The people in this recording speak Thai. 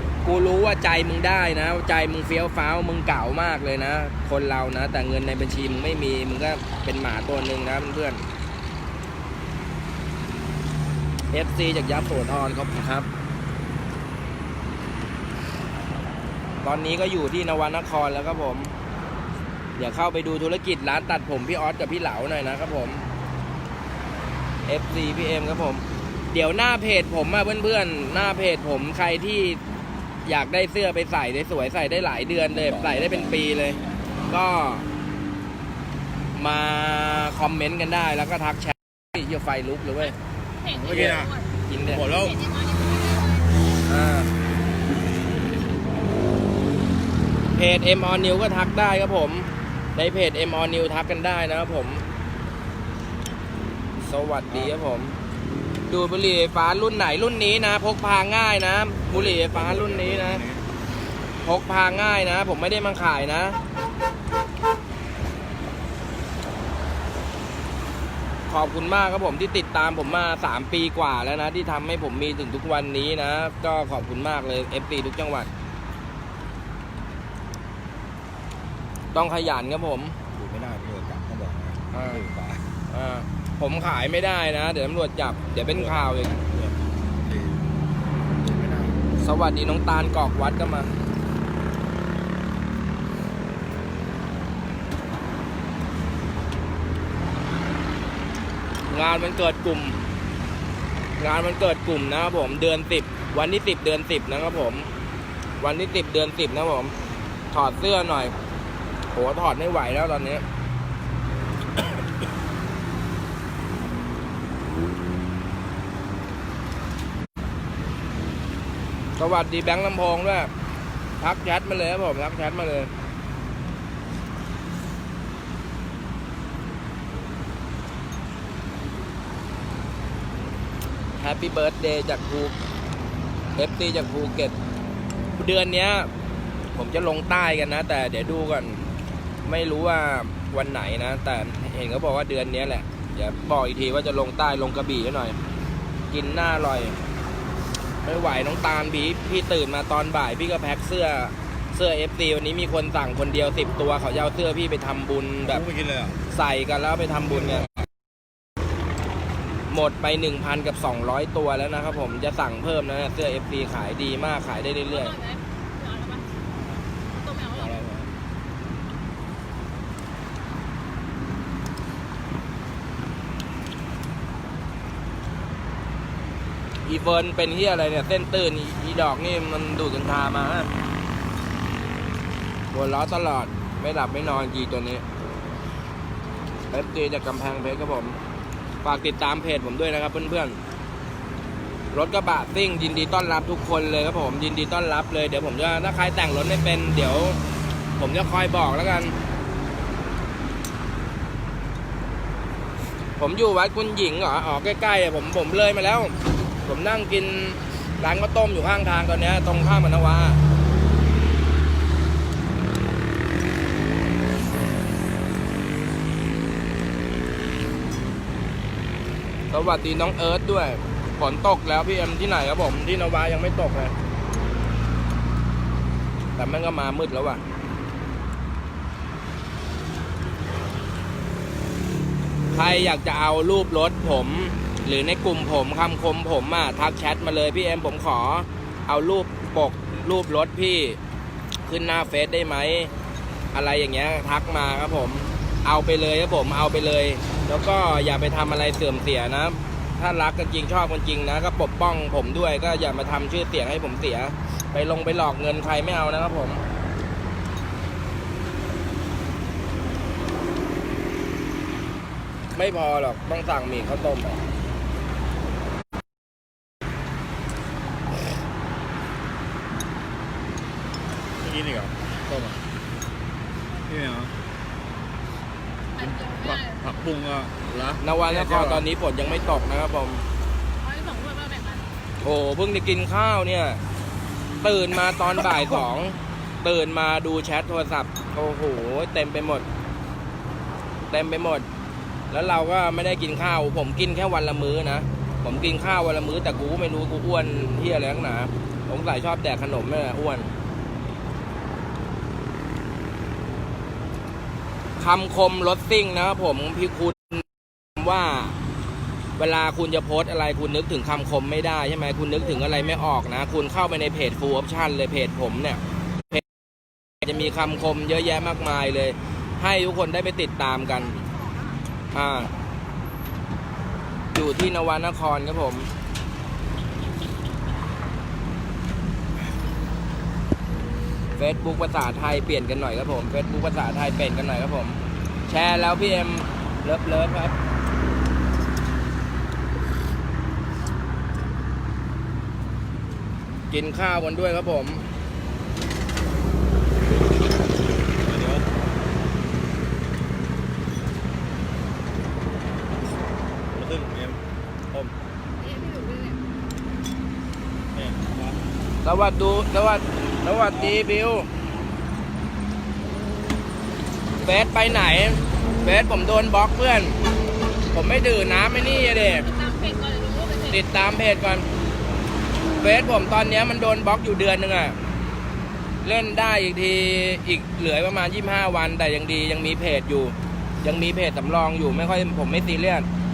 กูรู้ว่าใจมึงได้นะ ใจมึงเฟี้ยวฟ้าวมึงเก่ามากเลยนะ คนเรานะ แต่เงินในบัญชีมึงไม่มี มึงก็เป็นหมาตัวหนึ่งนะเพื่อนๆ FC จากยับโสธรครับครับ ตอนนี้ก็อยู่ที่นวนครแล้วครับผม เดี๋ยวเข้าไปดูธุรกิจร้านตัดผมพี่ออสกับพี่เหลาหน่อยนะครับผม FC พี่เอ็มครับผม เดี๋ยวหน้าเพจผมอะเพื่อนๆ หน้าเพจผมใครที่อยากได้เสื้อไปใส่ได้สวยใส่ได้หลายเดือนเลย ใส่ได้เป็นปีเลย ก็มาคอมเมนต์กันได้แล้วก็ทักแชทเฮียไฟลุกเลยเว้ยเห็นเมื่อกี้น่ะกินเนี่ยหมดแล้วเห็นที่มันยังไม่ได้เลยอ่าเพจ M on New ก็ทักได้ครับผม ในเพจ M on New ทักกันได้นะครับผม สวัสดีครับผม ดูดบุหรี่ไฟฟ้ารุ่นไหนรุ่นนี้นะ พกพาง่ายนะ บุหรี่ไฟฟ้ารุ่นนี้นะ พกพาง่ายนะ ผมไม่ได้มาขายนะ ขอบคุณมากครับผมที่ติดตามผมมา 3 ปีกว่าแล้วนะ ที่ทำให้ผมมีถึงทุกวันนี้นะ ก็ขอบคุณมากเลย FT ทุกจังหวัด ต้องขยันครับผม อยู่ไม่ได้พี่เอกลับเขาบอกนะอ่า อยู่ป่า อ่า ผมขายไม่ได้นะ เดี๋ยวตำรวจจับ เดี๋ยวเป็นข่าวอีกอยู่ไม่ได้สวัสดีน้องตาลกอกวัดก็มา งานมันเกิดกลุ่ม งานมันเกิดกลุ่มนะครับผม เดือนสิบ วันที่สิบเดือนสิบนะครับผม วันที่สิบเดือนสิบนะครับผม ถอดเสื้อหน่อยโหถอดไม่ไหวแล้วตอนนี้ วัสดีแบงค์ลำโพงด้วยทักแชทมาเลยครับผมทักแชทมาเลยแฮปปี้เบิร์ดเดย์จากภูเอฟซีจากภูเก็ตเดือนเนี้ย ผมจะลงใต้กันนะ แต่เดี๋ยวดูก่อนไม่รู้ว่าวันไหนนะ แต่เห็นเขาบอกว่าเดือนนี้แหละ เดี๋ยวบอกอีกทีว่าจะลงใต้ลงกระบี่หน่อย กินหน้าอร่อย ไม่ไหวน้องตาลพี่พี่ตื่นมาตอนบ่าย พี่ก็แพ็คเสื้อเสื้อ FC วันนี้มีคนสั่งคนเดียวสิบตัวเขาจะเอาเสื้อพี่ไปทำบุญแบบไม่กินเลยเหรอะใส่กันแล้วไปทำบุญกันหมดไปหนึ่งพันกับสองร้อยตัวแล้วนะครับผมจะสั่งเพิ่มนะเสื้อ FC ขายดีมากขายได้เรื่อยเอาไหมเอาแล้วปะตัวแมวเหรอ อะไรวะ ๆ อีเฟิร์นเป็นที่อะไรเนี่ย เส้นตื่นอีอีดอกนี่มันดูดกัญชามาฮะหัวล้อตลอดไม่หลับไม่นอนจีตัวนี้ FC จากกำแพงเพชรครับผม ฝากติดตามเพจผมด้วยนะครับเพื่อนๆ รถกระบะซิ่งยินดีต้อนรับทุกคนเลยครับผมยินดีต้อนรับเลยเดี๋ยวผมจะถ้าใครแต่งรถไม่เป็น เดี๋ยว ผมจะคอยบอกแล้วกัน ผมอยู่วัดคุณหญิงเหรออ๋อใกล้ๆผมผมเลยมาแล้ว ผมนั่งกินร้านข้าวต้มอยู่ข้างทางตอนนี้ตรงข้ามมนวาสวัสดีน้องเอิร์ธด้วยฝนตกแล้วพี่เอ็มที่ไหนครับผมที่นวายังไม่ตกเลยแต่มันก็มามืดแล้วว่ะใครอยากจะเอารูปรถผม หรือในกลุ่มผมคำคมผมอะทักแชทมาเลยพี่เอ็มผมขอ เอารูปปกรูปรถพี่ขึ้นหน้าเฟซได้ไหม อะไรอย่างเงี้ยทักมาครับผม เอาไปเลยครับผมเอาไปเลย แล้วก็อย่าไปทำอะไรเสื่อมเสียนะ ถ้ารักกันจริงชอบกันจริงนะ ก็ปกป้องผมด้วยก็อย่ามาทำชื่อเสียงให้ผมเสีย ไปลงไปหลอกเงินใครไม่เอานะครับผมไม่พอหรอก ต้องสั่งหมี่ข้าวต้มอะ ไม่ กินอีกเหรอต้มอะพี่เหรออันเดียวไม่ผัได้กผักบุ้งก็เหรอนวันนครตอนนี้ฝนยังไม่ตกนะครับผม เอาที่สองถ้วยมาแบ่งกันโอ้เพิ่งจะกินข้าวเนี่ย ตื่นมาตอนบ่ายสองตื่นมาดูแชทโทรศัพท์ โอ้โห เต็มไปหมด เต็มไปหมด แล้วเราก็ไม่ได้กินข้าว ผมกินแค่วันละมื้อนะผมกินข้าววันละมื้อแต่กูก็ไม่รู้กูอ้วนที่อะไรนักหนาสงสัยชอบแดกขนมนี่แหละอ้วน คำคมรถซิ่งนะครับผมพี่คุณว่า เวลาคุณจะโพสอะไรคุณนึกถึงคำคมไม่ได้ใช่ไหมคุณนึกถึงอะไรไม่ออกนะ คุณเข้าไปในเพจ full option เลยเพจผมเนี่ยเพจจะมีคำคมเยอะแยะมากมายเลย ให้ทุกคนได้ไปติดตามกัน อ่า อยู่ที่นวานครครับผม Facebook ภาษาไทยเปลี่ยนกันหน่อยครับผม Facebook ภาษาไทยเปลี่ยนกันหน่อยครับผม แชร์แล้วพี่เอ็มเลิฟเลิฟครับกินข้าวกันด้วยครับผมเดี๋ยวมาตึ้งเอ็มต้มเอ๊ะพี่อยู่ด้วยเนี่ยเนี่ยมาสวัสดีสวัสดี สวัสดีบิวเบสไปไหนเบสผมโดนบล็อกเพื่อน ผมไม่ดื่มน้ำไม่นี่อะเด็ตามเพจก่อนเดี๋ยวรู้ว่าเป็นเพติจดตามเพจก่อนเฟซผมตอนเนี้ยมันโดนบล็อกอยู่เดือนหนึงอะเล่นได้อีกทีอีกเหลือประมาณ 25 วัน แต่ยังดียังมีเพจอยู่ ยังมีเพจสำรองอยู่ไม่ค่อยผมไม่ซีเรียส